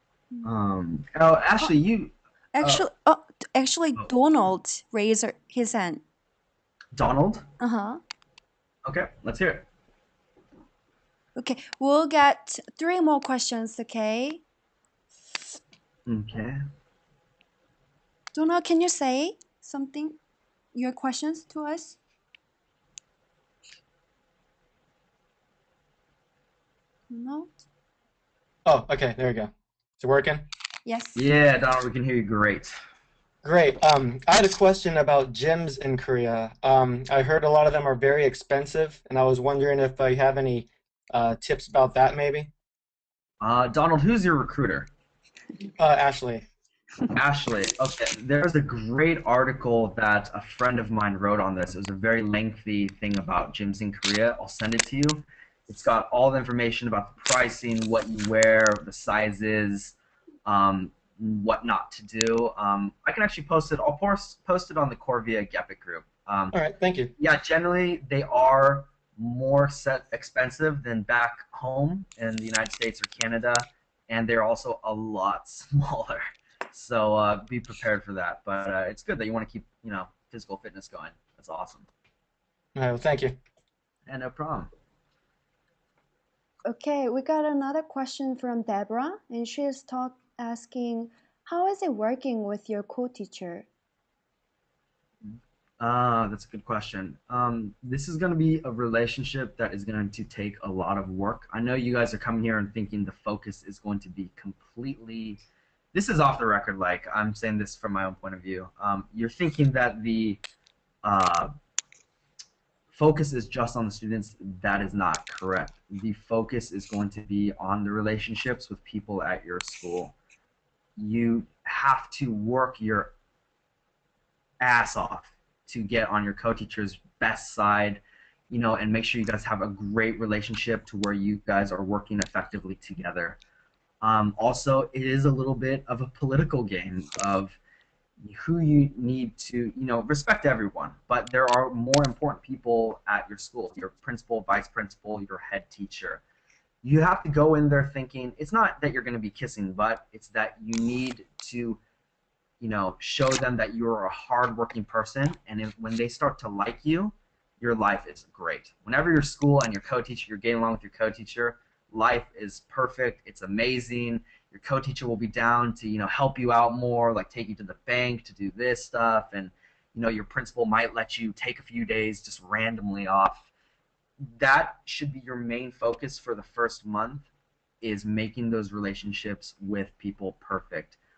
Um, oh, Ashley, you, Actually, oh, actually, oh. Donald raised his hand. Donald. Uh huh. Okay, let's hear it. Okay, we'll get three more questions. Okay, Okay. Donald, can you say something? Your questions to us? Donald? Oh, okay, there we go. Is it working? Yes. Yeah, Donald, we can hear you great. Great. Um, I had a question about gyms in Korea. Um, I heard a lot of them are very expensive, and I was wondering if you have any uh, tips about that, maybe. Uh, Donald, who's your recruiter? Uh, Ashley. Ashley. Okay, there's a great article that a friend of mine wrote on this. It was a very lengthy thing about gyms in Korea. I'll send it to you. It's got all the information about the pricing, what you wear, the sizes, um, what not to do. Um, I can actually post it. I'll post post it on the Korvia GEPIK group. Um, All right, thank you. yeah, generally they are more set expensive than back home in the United States or Canada, and they're also a lot smaller. So uh, be prepared for that. But uh, it's good that you want to keep you know physical fitness going. That's awesome. All right, well, thank you. And no problem. Okay, we got another question from Deborah, and she is talk asking, how is it working with your co-teacher? Uh, that's a good question. Um, this is going to be a relationship that is going to take a lot of work. I know you guys are coming here and thinking the focus is going to be completely. This is off the record. Like I'm saying this from my own point of view. Um, you're thinking that the uh, focus is just on the students. That is not correct. The focus is going to be on the relationships with people at your school. You have to work your ass off to get on your co-teacher's best side, you know, and make sure you guys have a great relationship to where you guys are working effectively together. Um, also, it is a little bit of a political game of who you need to, you know, respect everyone, but there are more important people at your school, your principal, vice principal, your head teacher. You have to go in there thinking it's not that you're going to be kissing butt, it's that you need to you know, show them that you're a hardworking person, and if, when they start to like you, your life is great. Whenever your school and your co-teacher, you're getting along with your co-teacher, life is perfect. It's amazing. Your co-teacher will be down to you know help you out more, like take you to the bank to do this stuff, and you know your principal might let you take a few days just randomly off. That should be your main focus for the first month, is making those relationships with people perfect